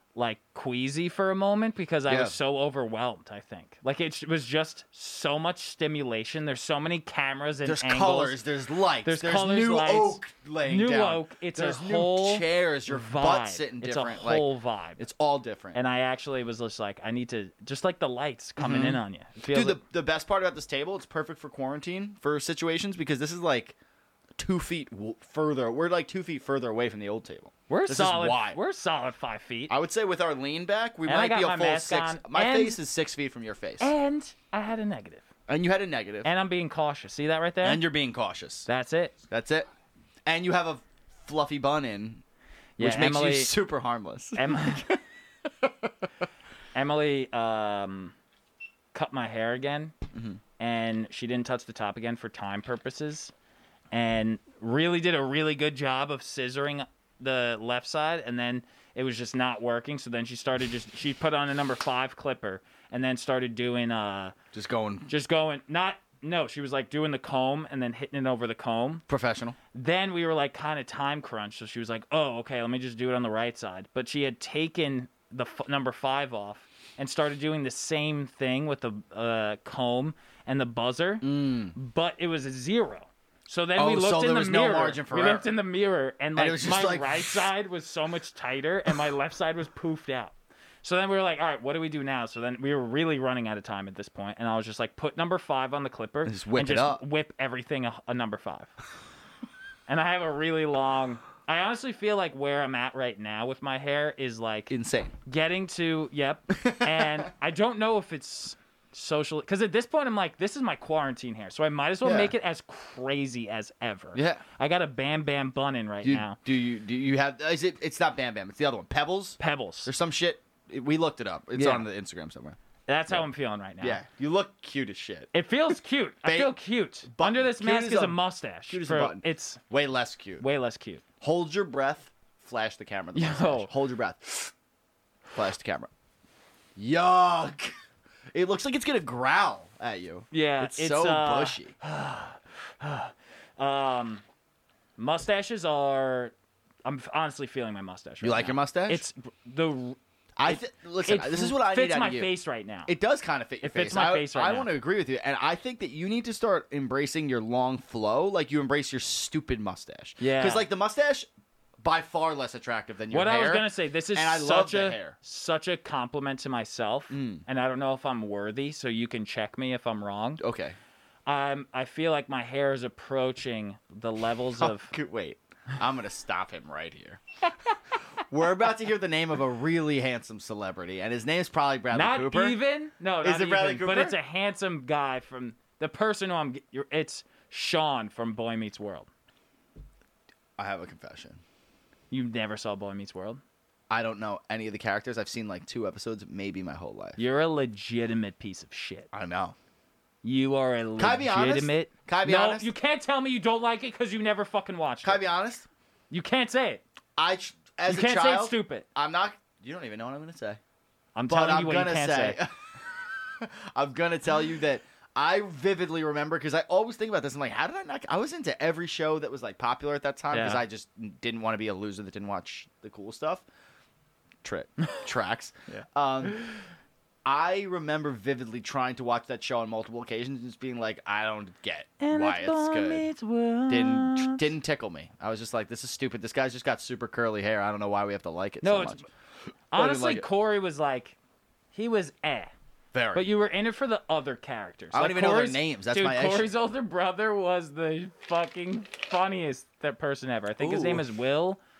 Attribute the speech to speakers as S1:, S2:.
S1: like queasy for a moment because I
S2: Yeah.
S1: was so overwhelmed. I think like it was just so much stimulation. There's so many cameras and
S2: there's
S1: angles.
S2: colors there's lights
S1: There's
S2: there's,
S1: colors,
S2: new
S1: lights,
S2: oak laying
S1: new
S2: down
S1: oak. It's a
S2: there's new
S1: whole
S2: chairs your
S1: vibe.
S2: butt sitting
S1: it's
S2: different
S1: a
S2: like
S1: whole vibe.
S2: It's all different.
S1: and I actually was just like, I need to just like the lights coming in on you. It feels
S2: Mm-hmm. Dude, the,
S1: like-
S2: the best part about this table, it's perfect for quarantine for situations because this is like two feet w- further. We're like two feet further away from the old table.
S1: we're
S2: this is
S1: solid.
S2: wide.
S1: We're solid five feet.
S2: I would say with our lean back, we
S1: And I
S2: might
S1: got
S2: be a
S1: my
S2: full
S1: mask
S2: six.
S1: on,
S2: my
S1: and-
S2: face is six feet from your face, and,
S1: and I had a negative.
S2: you had a negative, and,
S1: And I'm being cautious. See that right there?
S2: you're being cautious.
S1: That's it.
S2: That's it. And you have a fluffy bun in,
S1: Yeah,
S2: which makes
S1: Emily,
S2: you super harmless.
S1: Emily, Emily um, cut my hair again, and she didn't touch the top again for time purposes, and really did a really good job of scissoring the left side, and then it was just not working. So then she started just she put on a number five clipper, and then started doing uh
S2: Just going
S1: just going not. No, she was like doing the comb and then hitting it over the comb
S2: professional.
S1: then we were like kind of time crunch so she was like oh okay let me just do it on the right side but she had taken the f- number five off and started doing the same thing with the uh, comb and the buzzer but it was a zero so then we
S2: Mm. Oh, so
S1: looked in
S2: there
S1: the
S2: was no
S1: mirror
S2: margin for
S1: we
S2: error.
S1: looked in the mirror and
S2: it
S1: like
S2: was just
S1: my
S2: like-
S1: right side was so much tighter and my left side was poofed out So then we were like, all right, what do we do now? So then we were really running out of time at this point, and I was just like, put number five on the clipper
S2: just whip
S1: and
S2: it
S1: just
S2: up.
S1: whip everything a, a number five. and I have a really long. I honestly feel like where I'm at right now with my hair is like
S2: Insane.
S1: getting to yep and i don't know if it's social because at this point i'm like this is my quarantine hair so i might as well
S2: Yeah.
S1: make it as crazy as ever
S2: Yeah.
S1: i got a bam bam bun in right
S2: Do, you-
S1: now
S2: do you do you have? Is it? It's not Bam Bam. It's the other one. Pebbles.
S1: pebbles
S2: There's some shit. We looked it up. It's
S1: Yeah.
S2: on the Instagram somewhere.
S1: that's how i'm feeling right now
S2: Yeah, you look cute as shit.
S1: it feels cute i
S2: Ba-
S1: feel cute
S2: button.
S1: under this
S2: Cute
S1: mask
S2: as
S1: is a,
S2: a-
S1: mustache
S2: cute as a
S1: for-
S2: button.
S1: it's
S2: Way less cute.
S1: way less cute
S2: Hold your breath. Flash the camera. The
S1: Yo.
S2: mustache. Hold your breath. Flash the camera. Yuck. It looks like it's gonna growl at you.
S1: Yeah,
S2: it's,
S1: it's,
S2: so
S1: uh,
S2: bushy.
S1: um mustaches are i'm f- honestly feeling my mustache
S2: You
S1: right
S2: like
S1: now.
S2: your mustache?
S1: it's the
S2: I th- listen.
S1: it
S2: This is what I
S1: fits
S2: need out
S1: my
S2: of you.
S1: face right now
S2: It does kind of fit your
S1: It fits
S2: face.
S1: my
S2: I,
S1: face right
S2: I
S1: now.
S2: want to agree with you, and I think that you need to start embracing your long flow, like you embrace your stupid mustache.
S1: Yeah.
S2: because like the mustache, by far less attractive than your
S1: what
S2: hair.
S1: I was gonna say, this is
S2: and I love
S1: such
S2: the
S1: a
S2: hair. Mm.
S1: such a compliment to myself, and I don't know if I'm worthy, so you can check me if I'm wrong.
S2: Okay.
S1: I'm I feel like my hair is approaching the levels of
S2: Good- Wait, I'm gonna stop him right here. We're about to hear the name of a really handsome celebrity, and his name's probably Bradley
S1: not
S2: Cooper.
S1: even no,
S2: Is
S1: not
S2: it Bradley
S1: even, but
S2: Cooper?
S1: it's a handsome guy from the person who I'm. g- you're- It's Sean from Boy Meets World.
S2: I have a confession.
S1: You never saw Boy Meets World.
S2: I don't know any of the characters. I've seen like two episodes, maybe my whole life.
S1: You're a legitimate piece of shit.
S2: I know.
S1: You are a
S2: Can I be honest?
S1: legitimate.
S2: Can I be
S1: no,
S2: honest?
S1: you can't tell me you don't like it because you never fucking watched
S2: Can I
S1: it.
S2: be honest?
S1: you can't say it.
S2: I ch- as
S1: You
S2: a
S1: can't say
S2: child,
S1: it's stupid.
S2: I'm not. You don't even know what I'm gonna say.
S1: I'm
S2: But
S1: telling
S2: I'm
S1: you what you
S2: gonna
S1: can't
S2: say,
S1: say.
S2: I'm gonna tell you that I vividly remember because I always think about this. I'm like, how did I not? I was into every show that was like popular at that time because
S1: Yeah.
S2: I just didn't want to be a loser that didn't watch the cool stuff. Tri- tracks.
S1: Yeah.
S2: Um, I remember vividly trying to watch that show on multiple occasions and just being like, I don't get why it's good. didn't
S1: Uh,
S2: tr- didn't tickle me. I was just like, this is stupid. This guy's just got super curly hair. I don't know why we have to like it
S1: No,
S2: so
S1: it's
S2: much.
S1: honestly
S2: like it.
S1: Corey was like, he was eh.
S2: Very.
S1: But you were in it for the other characters.
S2: I don't
S1: Like,
S2: even know their
S1: Corey's-
S2: names. That's
S1: dude,
S2: my issue.
S1: Corey's older brother was the fucking funniest that person ever. I think his name
S2: Ooh.
S1: is Will.